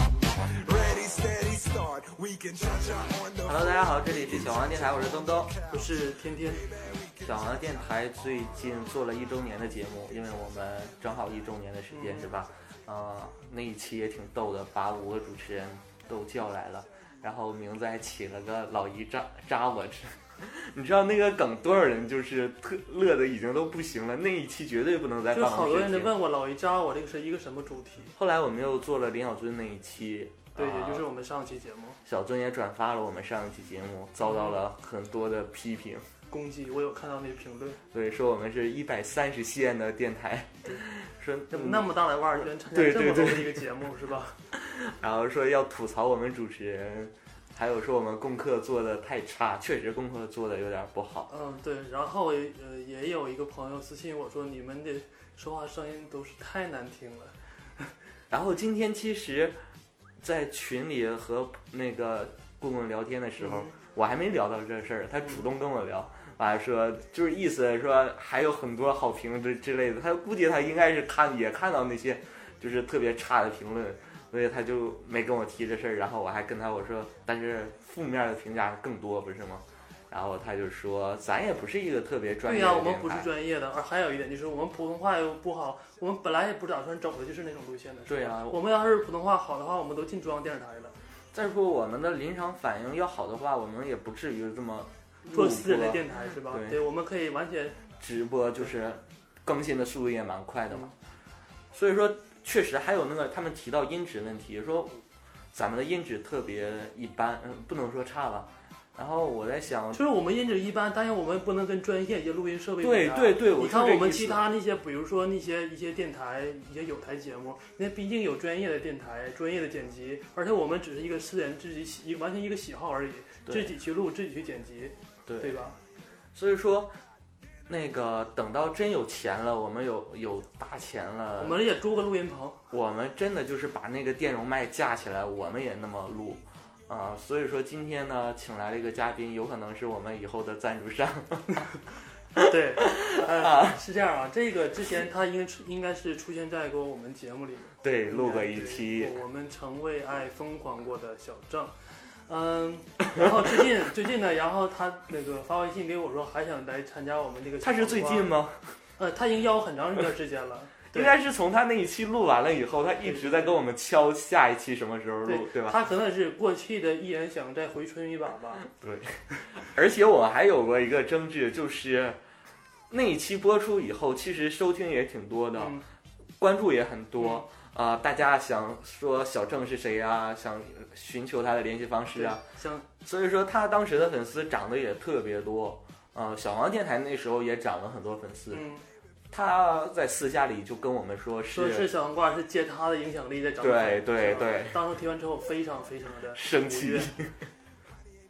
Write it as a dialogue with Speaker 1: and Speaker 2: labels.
Speaker 1: ready, steady, start. We can cha-cha on the
Speaker 2: Hello，大家好，这里是小黄电台，我是东东。
Speaker 3: 我是天天，
Speaker 2: 小黄电台最近做了一周年的节目，因为我们正好一周年的时间，是吧？呃，那一期也挺逗的，把五个主持人都叫来了，然后名字还起了个“老姨扎扎我吃”， 你知道那个梗多少人就是特乐的已经都不行了，那一期绝对不能再
Speaker 3: 就是
Speaker 2: 放
Speaker 3: 好多人
Speaker 2: 的
Speaker 3: 都问我老姨扎我这个是一个什么主题？
Speaker 2: 后来我们又做了林小尊那一期，
Speaker 3: 对，
Speaker 2: 呃
Speaker 3: 也就是我们上期节目
Speaker 2: 小尊也转发了我们上一期节目，遭到了很多的批评。
Speaker 3: 攻击，我有看到那评论，
Speaker 2: 对，说我们是一百三十线的电台， 说嗯
Speaker 3: 怎么那么大老腕儿居然参加
Speaker 2: 对
Speaker 3: 这么
Speaker 2: 对
Speaker 3: 多
Speaker 2: 对
Speaker 3: 的一个节目是吧？
Speaker 2: 然后说要吐槽我们主持人，还有说我们功课做的太差，确实功课做的有点不好。
Speaker 3: 嗯，对。然后呃，也有一个朋友私信我说，你们的说话声音都是太难听了。
Speaker 2: 然后今天其实，在群里和那个棍棍聊天的时候，
Speaker 3: 嗯
Speaker 2: 我还没聊到这事儿，他主动跟我聊。完哎说就是意思说还有很多好评之之类的，他估计他应该是看也看到那些就是特别差的评论，所以他就没跟我提这事儿。然后我还跟他我说，但是负面的评价更多不是吗？然后他就说咱也不是一个特别专
Speaker 3: 对
Speaker 2: 业
Speaker 3: 呀、
Speaker 2: 的
Speaker 3: 我
Speaker 2: 电台，
Speaker 3: 们不是专业的，而还有一点就是我们普通话又不好，我们本来也不打算走的就是那种路线的。
Speaker 2: 对啊呀
Speaker 3: 我们要是普通话好的话，我们都进中央电视台了。
Speaker 2: 再说我们的临场反应要好的话，我们也不至于这么
Speaker 3: 做
Speaker 2: 录
Speaker 3: 私人的
Speaker 2: 播
Speaker 3: 电台是吧？
Speaker 2: 对
Speaker 3: 对，我们可以完全
Speaker 2: 直播就是更新的速度也蛮快的嘛。所以说，确实还有那个他们提到音质问题，说咱们的音质特别一般，嗯，不能说差吧。然后我在想，
Speaker 3: 就是我们音质一般，但是我们不能跟专业一些录音设备比啊
Speaker 2: 对对对我
Speaker 3: 你
Speaker 2: 就
Speaker 3: 看
Speaker 2: 这
Speaker 3: 我们
Speaker 2: 意思
Speaker 3: 其他那些，比如说那些一些电台、一些有台节目，那毕竟有专业的电台、专业的剪辑，而且我们只是一个私人自己喜，一个完全一个喜好而已，
Speaker 2: 对
Speaker 3: 自己去录、自己去剪辑，
Speaker 2: 对
Speaker 3: 对吧？
Speaker 2: 所以说那个等到真有钱了，我们有有大钱了，
Speaker 3: 我们也租个录音棚，
Speaker 2: 我们真的就是把那个电容麦架起来，我们也那么录。啊、所以说今天呢，请来了一个嘉宾，有可能是我们以后的赞助商。
Speaker 3: 对，呃，是这样啊。这个之前他应该出应该是出现在过我们节目里面。
Speaker 2: 对，录过一
Speaker 3: 对
Speaker 2: 期，
Speaker 3: 我们曾为爱疯狂过的小郑，嗯，然后最近 最近呢，然后他那个发微信给我说，还想来参加我们这个。
Speaker 2: 他是最近？吗？。
Speaker 3: 呃，他已经邀我很长一段时间了
Speaker 2: 应该是从他那一期录完了以后，他一直在跟我们敲下一期什么时候
Speaker 3: 对
Speaker 2: 录，对吧？
Speaker 3: 他可能是过去的艺人想再回春一把吧。
Speaker 2: 对。而且我还有过一个争执，就是那一期播出以后，其实收听也挺多的，
Speaker 3: 嗯，
Speaker 2: 关注也很多啊、大家想说小郑是谁啊，想寻求他的联系方式啊，
Speaker 3: 嗯对，像
Speaker 2: 所以说他当时的粉丝涨得也特别多。呃，小王电台那时候也涨了很多粉丝，
Speaker 3: 嗯，
Speaker 2: 他在私下里就跟我们说
Speaker 3: 说是
Speaker 2: 是
Speaker 3: 小黄瓜是借他的影响力在涨粉。
Speaker 2: 对对
Speaker 3: 是吧
Speaker 2: 对。
Speaker 3: 当时听完之后，非常非常的
Speaker 2: 生
Speaker 3: 愉
Speaker 2: 气
Speaker 3: 悦。